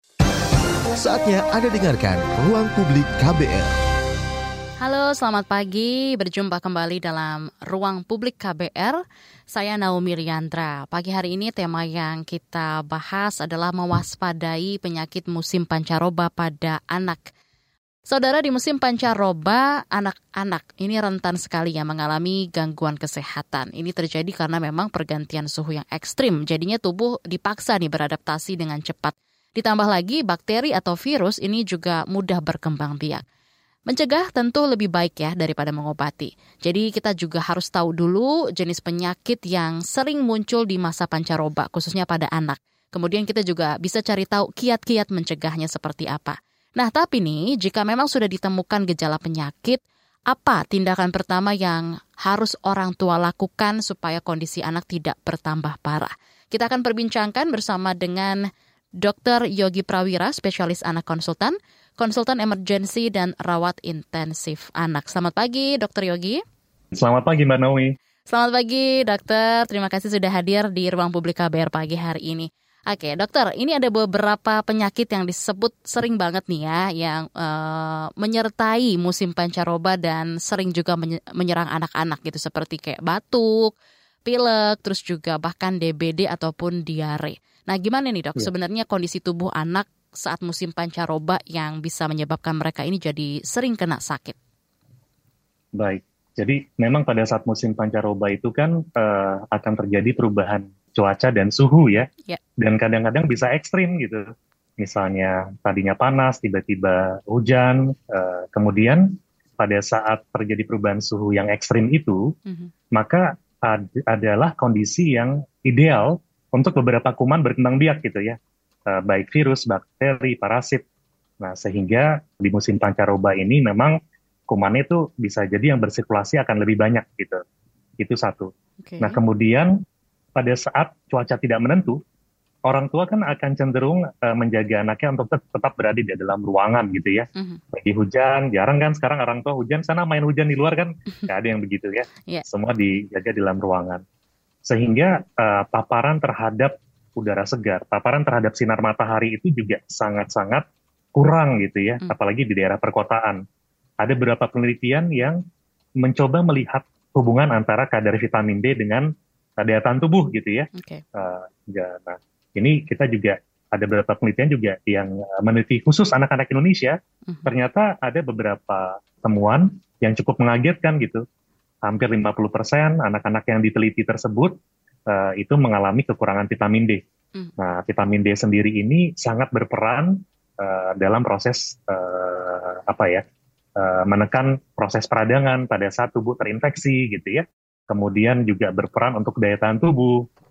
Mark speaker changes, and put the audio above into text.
Speaker 1: Saatnya Anda dengarkan Ruang Publik KBR.
Speaker 2: Halo, selamat pagi. Berjumpa kembali dalam Ruang Publik KBR. Saya Naomi Riandra. Pagi hari ini tema yang kita bahas adalah mewaspadai penyakit musim pancaroba pada anak. Saudara di musim pancaroba, anak-anak ini rentan sekali ya mengalami gangguan kesehatan. Ini terjadi karena memang pergantian suhu yang ekstrim. Jadinya tubuh dipaksa nih beradaptasi dengan cepat. Ditambah lagi bakteri atau virus ini juga mudah berkembang biak. Mencegah tentu lebih baik ya daripada mengobati. Jadi kita juga harus tahu dulu jenis penyakit yang sering muncul di masa pancaroba, khususnya pada anak. Kemudian kita juga bisa cari tahu kiat-kiat mencegahnya seperti apa. Nah, tapi nih, jika memang sudah ditemukan gejala penyakit, apa tindakan pertama yang harus orang tua lakukan supaya kondisi anak tidak bertambah parah? Kita akan perbincangkan bersama dengan Dr. Yogi Prawira, spesialis anak konsultan, konsultan emergensi dan rawat intensif anak. Selamat pagi, Dr. Yogi.
Speaker 3: Selamat pagi, Mbak Naomi.
Speaker 2: Selamat pagi, dokter. Terima kasih sudah hadir di ruang publik KBR pagi hari ini. Oke, dokter, ini ada beberapa penyakit yang disebut sering banget nih ya, yang uh, menyertai musim pancaroba dan sering juga menyerang anak-anak gitu, seperti kayak batuk, pilek, terus juga bahkan DBD ataupun diare. Nah, gimana nih dok, ya. sebenarnya kondisi tubuh anak saat musim pancaroba yang bisa menyebabkan mereka ini jadi sering kena sakit?
Speaker 3: Baik, jadi memang pada saat musim pancaroba itu kan uh, akan terjadi perubahan cuaca dan suhu ya. Yeah. Dan kadang-kadang bisa ekstrim gitu. Misalnya tadinya panas, tiba-tiba hujan, uh, kemudian pada saat terjadi perubahan suhu yang ekstrim itu, mm-hmm. maka ad- adalah kondisi yang ideal untuk beberapa kuman berkembang biak gitu ya, uh, baik virus, bakteri, parasit. Nah sehingga di musim pancaroba ini memang kuman itu bisa jadi yang bersirkulasi akan lebih banyak gitu. Itu satu. Okay. Nah kemudian pada saat cuaca tidak menentu, orang tua kan akan cenderung uh, menjaga anaknya untuk tetap berada di dalam ruangan gitu ya. Mm-hmm. Lagi hujan, jarang kan sekarang orang tua hujan sana main hujan di luar kan, nggak ada yang begitu ya. Yeah. Semua dijaga di dalam ruangan. Sehingga uh, paparan terhadap udara segar, paparan terhadap sinar matahari itu juga sangat-sangat kurang gitu ya, mm. apalagi di daerah perkotaan. Ada beberapa penelitian yang mencoba melihat hubungan antara kadar vitamin D dengan daya tahan tubuh gitu ya. Okay. Uh, ya nah, ini kita juga ada beberapa penelitian juga yang uh, meneliti khusus anak-anak Indonesia. Uh-huh. Ternyata ada beberapa temuan yang cukup mengagetkan gitu. Hampir 50% anak-anak yang diteliti tersebut uh, itu mengalami kekurangan vitamin D. Uh. Nah, vitamin D sendiri ini sangat berperan uh, dalam proses uh, apa ya? Uh, menekan proses peradangan pada saat tubuh terinfeksi gitu ya kemudian juga berperan untuk daya tahan tubuh.